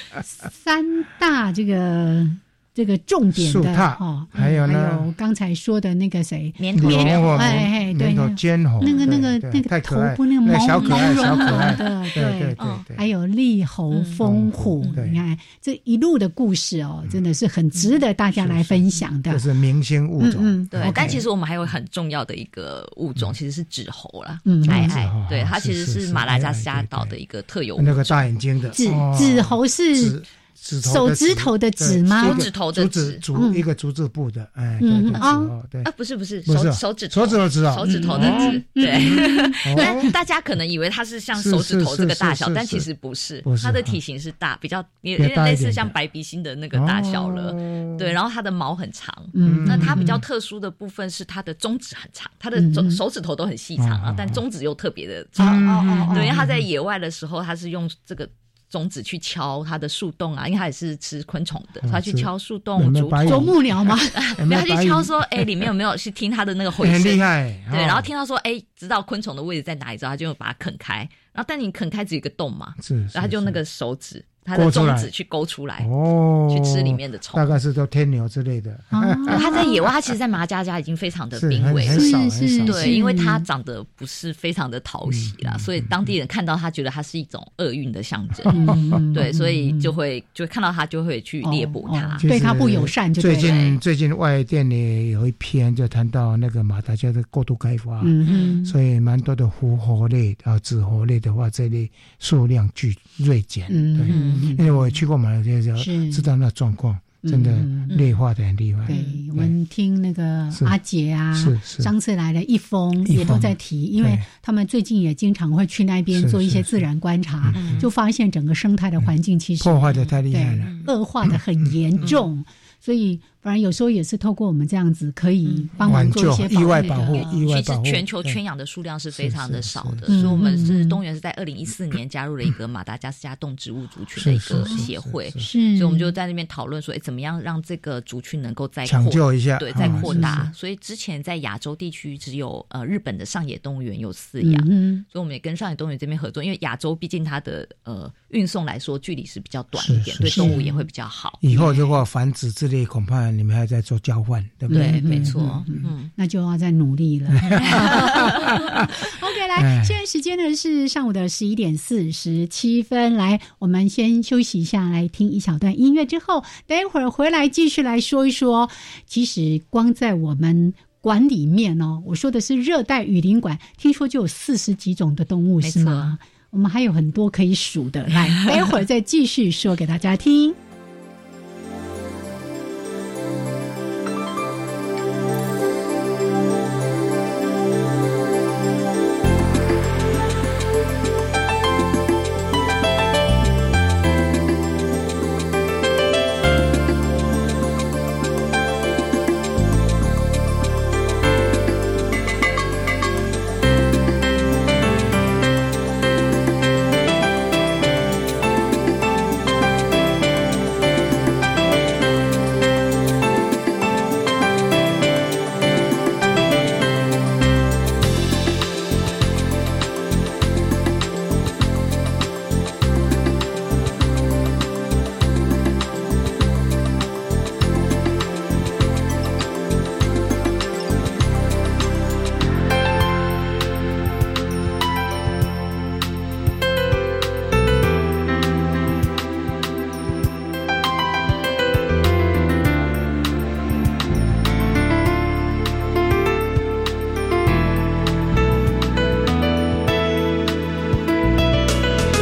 啊、三大这个这个重点的嗯哦，还有还有刚才说的那个谁，棉头棉头，哎哎，对，尖头，那个那个那个头部那个毛小可爱小可爱的，对嗯对，还有力猴风虎，你看这一路的故事哦，真的是很值得大家来分享的，这嗯是明星物种。嗯，对。但其实我们还有很重要的一个物种，其实是纸猴啦，矮矮，对，它其实嗯哦是哎马来西亚岛的一个特有物种，那个大眼睛的纸纸猴是。手指头的指吗？手指头的指，竹一个竹字部的，哎，嗯啊，对啊，不是不是，手手指手指头指啊，手指头的指，对。但大家可能以为它哦是像手指头这个大小，但其实不是，它的体型是大，比较也类似像白鼻心的那个大小了，对。然后它的毛很长，嗯嗯那它比较特殊的部分是它的中指很长，它的手手指头都很细长啊，但中指又特别的嗯长，对，因为它在野外的时候，它是用这个。种子去敲它的树洞啊，因为它也是吃昆虫的，它去敲树洞、啄啄木鸟嘛，没有它去敲说，哎，里面有没有去听它的那个回声？ 很厉害，哦对，然后听到说，哎，知道昆虫的位置在哪里之后，它就把它啃开，然后但你啃开只有一个洞嘛，然后就那个手指，它的中指去勾出来，哦，去吃里面的虫，嗯大概是都天牛之类的。啊它在野外，它其实，在马加加已经非常的濒危，是是，对，因为它长得不是非常的讨喜嗯啦，所以当地人看到它，觉得它是一种厄运的象征。嗯，哦对，所以就会就看到它就会哦去猎捕它，对它不友善。最近最近外电呢有一篇就谈到那个马达加的过度开发，嗯嗯，所以蛮多的狐猴类啊、紫猴类的话，这类数量剧锐减。嗯嗯对，嗯因为我去过马达加，知道那状况。嗯真的内化的很厉害。对，我们听那个阿杰啊，上次来的一峰也都在提，因为他们最近也经常会去那边做一些自然观察，就发现整个生态的环境其实嗯破坏的太厉害了，嗯恶化的很严重。所以，不然有时候也是透过我们这样子，可以帮忙做一些嗯意外保哦护。其实全球圈养的数量是非常的少的，所以我们是东原是在二零一四年加入了一个马达加斯加动植物族群的一个协会，是，所以我们就在那边讨论说，哎，怎么样让这个族群能够再抢救一下，啊对，再扩大。所以之前在亚洲地区只有呃日本的上野动物园有饲嗯养，嗯所以我们也跟上野动物园这边合作，因为亚洲毕竟它的呃运送来说距离是比较短一点，对动物也会比较好。以后如果繁殖之对，恐怕你们还在做交换，对不对？对，没错，嗯，那就要再努力了。OK，来，现在时间呢是上午的十一点四十七分，来，我们先休息一下，来听一小段音乐，之后等一会儿回来继续来说一说。其实光在我们馆里面哦，我说的是热带雨林馆，听说就有四十几种的动物，是吗？我们还有很多可以数的，来，待会儿再继续说给大家听。